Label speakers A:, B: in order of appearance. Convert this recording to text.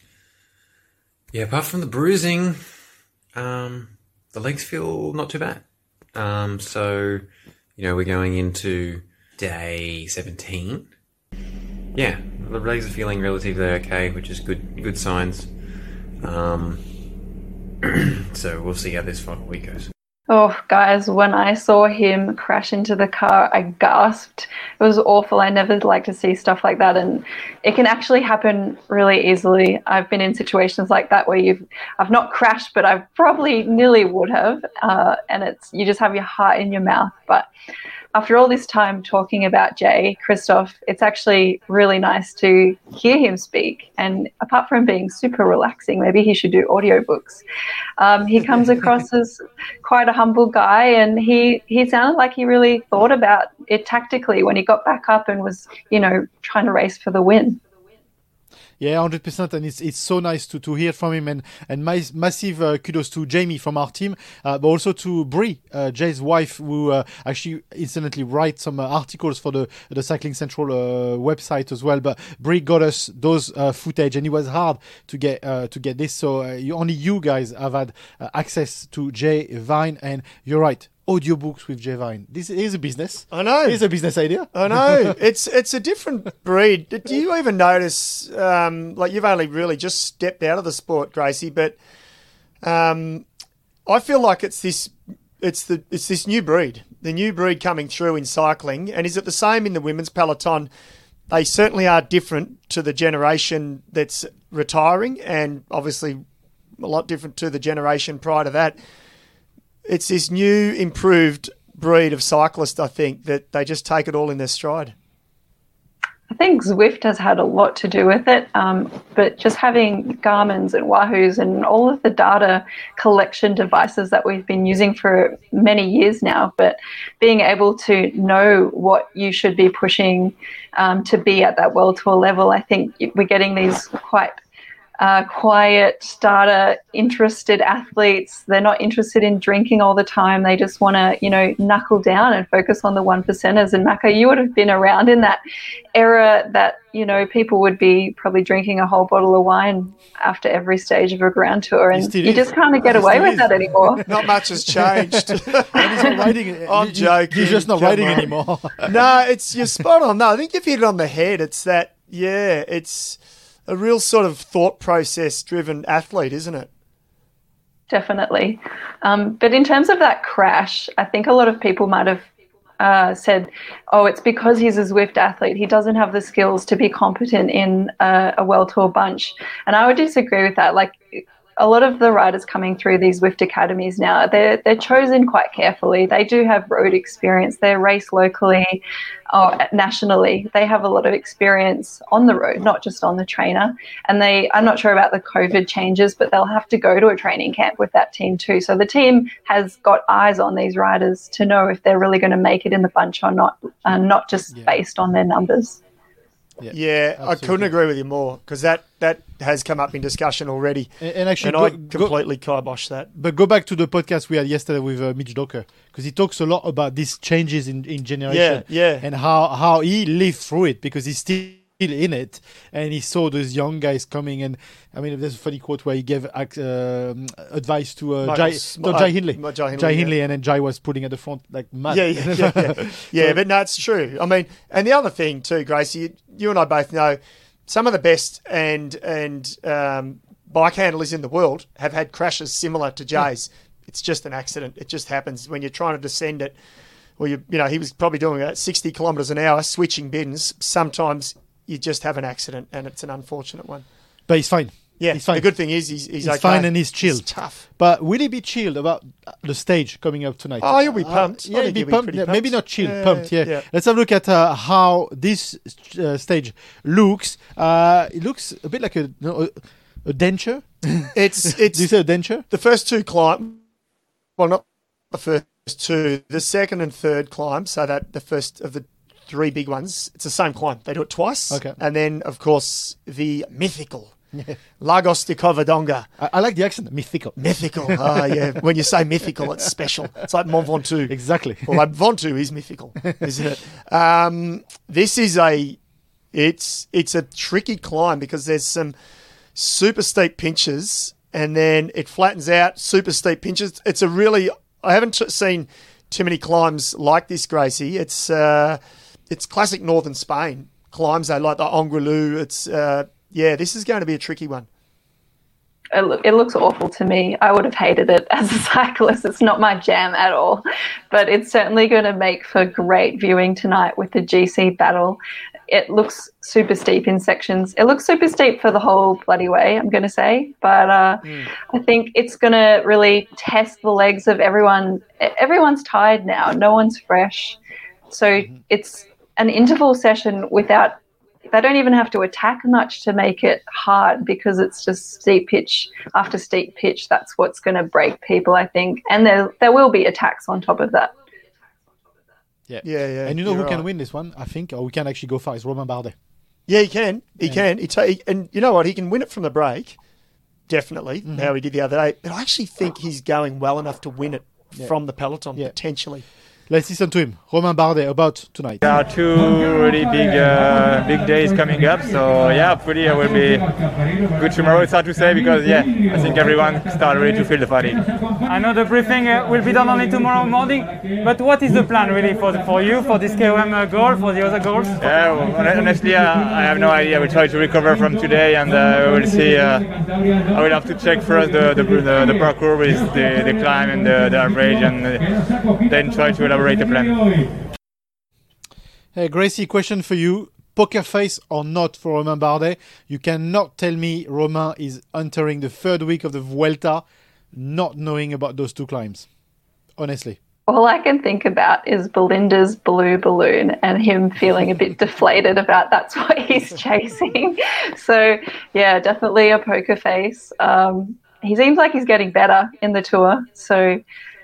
A: Yeah, apart from the bruising, um, the legs feel not too bad. Um, so, you know, we're going into day 17. Yeah, the legs are feeling relatively okay, which is good good signs. Um, so we'll see how this final week goes.
B: Oh, guys, when I saw him crash into the car, I gasped. It was awful. I never like to see stuff like that. And it can actually happen really easily. I've been in situations like that where you've, I've not crashed, but I probably nearly would have. Uh, and it's, you just have your heart in your mouth. But after all this time talking about Jay, Christophe, it's actually really nice to hear him speak. And apart from being super relaxing, maybe he should do audiobooks. Um, he comes across as quite a humble guy, and he, he sounded like he really thought about it tactically when he got back up and was, you know, trying to race for the win.
C: Yeah, hundred percent, and it's it's so nice to, to hear from him, and and my, massive uh, kudos to Jamie from our team, uh, but also to Brie, uh, Jay's wife, who uh, actually incidentally writes some uh, articles for the the Cycling Central uh, website as well. But Brie got us those footage, and it was hard to get to get this. So you, only you guys have had access to Jay Vine, and you're right audiobooks with Jay Vine. This is a business.
D: I know.
C: It's a business idea.
D: I know. it's it's a different breed. Do you even notice? Um, like you've only really just stepped out of the sport, Gracie, but um, I feel like it's this. It's the it's this new breed, the new breed coming through in cycling, and is it the same in the women's peloton? They certainly are different to the generation that's retiring, and obviously a lot different to the generation prior to that it's this new, improved breed of cyclist, I think, that they just take it all in their stride.
B: I think Zwift has had a lot to do with it, um, but just having Garmin's and Wahoo's and all of the data collection devices that we've been using for many years now, but being able to know what you should be pushing um, to be at that world tour level, I think we're getting these quite uh, quiet, data interested athletes. They're not interested in drinking all the time. They just want to, you know, knuckle down and focus on the one percenters. And Macka, you would have been around in that era that, you know, people would be probably drinking a whole bottle of wine after every stage of a grand tour. And you just can't get away with that anymore.
D: not much has changed.
C: he's not riding.
D: I'm joking.
C: You're just not
D: Come
C: riding
D: on.
C: anymore.
D: no, it's you're spot on. No, I think you've hit it on the head. It's that, yeah, it's a real sort of thought process driven athlete, isn't it?
B: Definitely. Um, but in terms of that crash, I think a lot of people might have uh, said, oh, it's because he's a Zwift athlete. He doesn't have the skills to be competent in a, a World Tour bunch. And I would disagree with that. Like, a lot of the riders coming through these Zwift academies now, they're they're chosen quite carefully. They do have road experience. They race locally or nationally. They have a lot of experience on the road, not just on the trainer. And they, I'm not sure about the COVID changes, but they'll have to go to a training camp with that team too. So the team has got eyes on these riders to know if they're really going to make it in the bunch or not, and not just
C: Yeah.
B: based on their numbers.
D: Yeah, I couldn't agree with you more because that, that has come up in discussion already.
C: And, and actually,
D: and
C: go-
D: I
C: go-
D: completely kibosh that.
C: But go back to the podcast we had yesterday with uh, Mitch Docker because he talks a lot about these changes in, in generation.
D: Yeah, yeah.
C: And how, how he lived through it because he's still in it and he saw those young guys coming. And I mean, there's a funny quote where he gave ac- um advice to uh, Jai, no,
D: uh,
C: Jai Hindley.
D: Ma- Jai Hindley,
C: Jai
D: yeah.
C: And then Jai was putting at the front like mad.
D: Yeah, yeah, yeah, yeah. yeah
C: So-
D: but no, it's true. I mean, and the other thing too, Gracie, you, and I both know some of the best and and um, bike handlers in the world have had crashes similar to Jay's. It's just an accident. It just happens when you're trying to descend it. Well, you you know he was probably doing at 60 kilometres an hour, switching bins. Sometimes you just have an accident, and it's an unfortunate one.
C: But he's fine.
D: Yeah,
C: he's fine.
D: the good thing is he's he's,
C: He's
D: okay.
C: fine and he's chilled.
D: tough.
C: But will he be chilled about the stage coming up tonight?
D: Oh, he'll be
C: Uh,
D: pumped. I
C: yeah, he'll be
D: he'll
C: pumped. yeah, Maybe not chilled,
D: Yeah,
C: pumped. Yeah.
D: yeah.
C: Let's have a look at uh, how this uh, stage looks. Uh, it looks a bit like a no, a, a denture.
D: It's it's
C: Do you say a denture?
D: the first two climb. Well, not the first two. The second and third climb. So that the first of the three big ones. It's the same climb. They do it twice.
C: Okay.
D: And then of course the mythical Lagos de Covadonga.
C: I, I like the accent. Mythical.
D: Mythical. Ah, yeah. When you say mythical, it's special. It's like Mont Ventoux.
C: Exactly.
D: Although Ventoux is mythical, isn't it? Um, this is a, it's it's a tricky climb because there's some super steep pinches and then it flattens out. Super steep pinches. It's a really I haven't t- seen too many climbs like this, Gracie. It's uh, it's classic northern Spain climbs. They like the Angliru. It's uh, yeah. This is going to be a tricky one.
B: It, it looks awful to me. I would have hated it as a cyclist. It's not my jam at all. But it's certainly going to make for great viewing tonight with the GC battle. It looks super steep in sections. It looks super steep for the whole bloody way, I'm going to say. But uh, I think it's going to really test the legs of everyone. Everyone's tired now, no one's fresh. So it's an interval session without they don't even have to attack much to make it hard because it's just steep pitch after steep pitch. That's what's going to break people, I think. And there there will be attacks on top of that.
C: Yeah.
D: Yeah, yeah.
C: And you know who
D: you're
C: can win this one? I think, or we can actually go far. It's Romain Bardet.
D: Yeah, he can. He
C: Yeah.
D: can. He ta- he- and you know what? He can win it from the break, definitely.
C: Mm-hmm.
D: How he did the other day. But I actually think he's going well enough to win it
C: Yeah.
D: from the peloton
C: Yeah.
D: potentially.
C: Let's listen to him. Romain Bardet about tonight.
E: There are two really big uh, big days coming up, so yeah, hopefully it will be good tomorrow. It's hard to say because yeah, I think everyone started really to feel the fatigue.
F: I know the briefing uh, will be done only tomorrow morning, but what is the plan really for for you for this KOM uh, goal for the other goals?
E: Yeah, well, honestly, uh, I have no idea. We'll try to recover from today, and uh, we'll see. Uh, I will have to check first the the, the, the parcours with the, the climb and the, the average, and then try to elaborate a plan.
C: Hey, Gracie, question for you. Poker face or not for Romain Bardet? You cannot tell me Romain is entering the third week of the Vuelta not knowing about those two climbs. Honestly.
B: All I can think about is Belinda's blue balloon and him feeling a bit deflated about that's what he's chasing. So, yeah, definitely a poker face. Um, he seems like he's getting better in the tour. So,